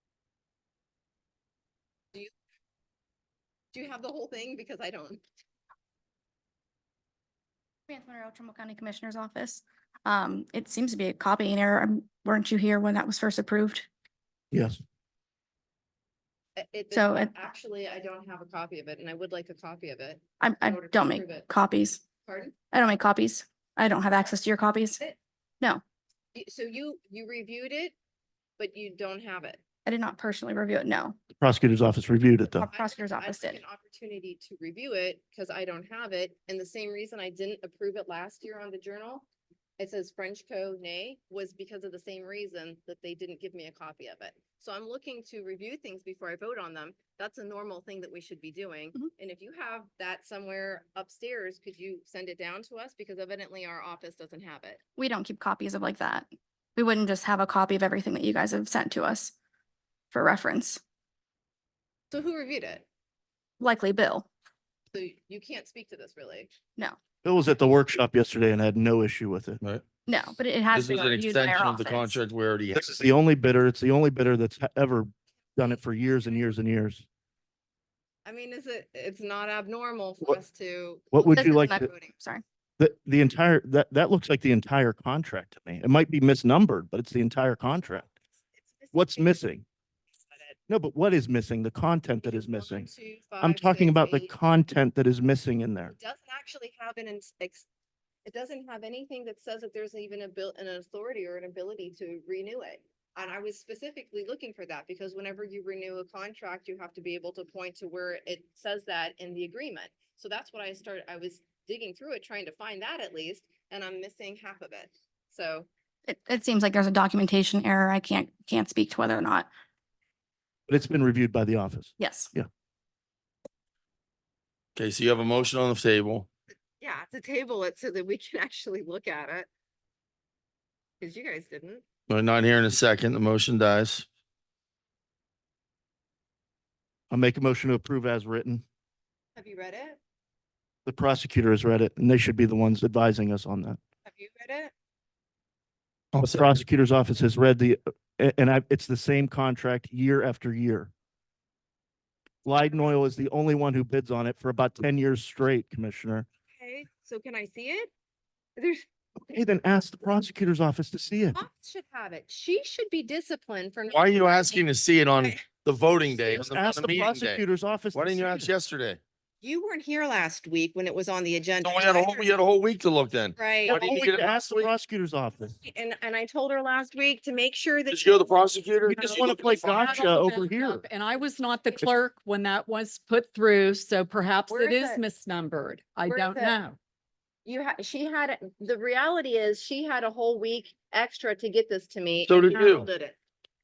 Do you have the whole thing? Because I don't. Samantha Monroe, Trumbull County Commissioner's Office. Um, it seems to be a copy and error. Um, Weren't you here when that was first approved? Yes. I- It, this So uh, one- it- actually, I don't have a copy of it and I would like a copy of it. I, I In order to don't approve it. make copies. Pardon? I don't make copies. I don't have access to your copies. Y- So you, you reviewed it, but you don't have it. I did not personally review it, no. The prosecutor's office reviewed it Our though. prosecutor's I'd office like did. An opportunity to review it because I don't have it. And the same reason I didn't approve it last year on the journal. It says Frenchco nay was because of the same reason that they didn't give me a copy of it. So I'm looking to review things before I vote on them. That's a normal thing that we should be doing. Mhm. And if you have that somewhere upstairs, could you send it down to us? Because evidently our office doesn't have it. We don't keep copies of like that. We wouldn't just have a copy of everything that you guys have sent to us for reference, So who reviewed it? likely Bill. So you can't speak to this really. Bill was at the workshop yesterday and had no issue with it. Right. No, but it has This been is an reviewed by extension our of the office. contract we already. This is the only bidder, it's the only bidder that's ha- ever done it for years and years and years. I mean, is it, it's not abnormal for What- us to. what would This you is like my to- voting, Sorry. The, the entire, that, that looks like the entire contract to me. It might be misnumbered, but it's the entire contract. What's missing? No, but what is missing? The content that is missing. I'm talking about the content. content that is missing in there. It doesn't actually have an, ins- ex- it doesn't have anything that says that there's even a bill, an authority or an ability to renew it. And I was specifically looking for that because whenever you renew a contract, you have to be able to point to where it says that in the agreement. So that's what I started, I was digging through it, trying to find that at least, and I'm missing half of it. So It, it seems like there's a documentation error. I can't, can't speak to whether or not. But it's been reviewed by the office. Yes. Okay, so you have a motion on the table. yeah, to table it so that we can actually look at it. Cause you guys didn't. We're not here in a second. The motion dies. I'll make a motion to approve as written. Have you read it? The prosecutor has read it and they should be the ones advising us on that. Have you read it? I'll The sec- prosecutor's office has read the, uh, a- and I, it's the same contract year after year. Leiden Oil is the only one who bids on it for about ten years straight, Commissioner. Okay, so can I see it? There's, Okay, then ask the prosecutor's office to see it. Fox should have it. She should be disciplined for. not Why are you providing- asking to see it on the voting day? on Just the- on Ask the the meeting day? prosecutor's office. Why to didn't you see ask it. yesterday? You weren't here last week when it was on the agenda. So we had a whole, we had a whole week to look then. Right. Why Well, didn't you we get it could Ask last the week? prosecutor's office. And, and I told her last week to make sure that. Did you go to the prosecutor? You Did just you wanna look at the play file? gotcha. I'll over look it here. up, And I was not the clerk when that was put through, so perhaps Where it is is it? misnumbered. I Where is don't it? know. You had, she had, it- the reality is she had a whole week extra to get this to me. So and did you. Carol Did it.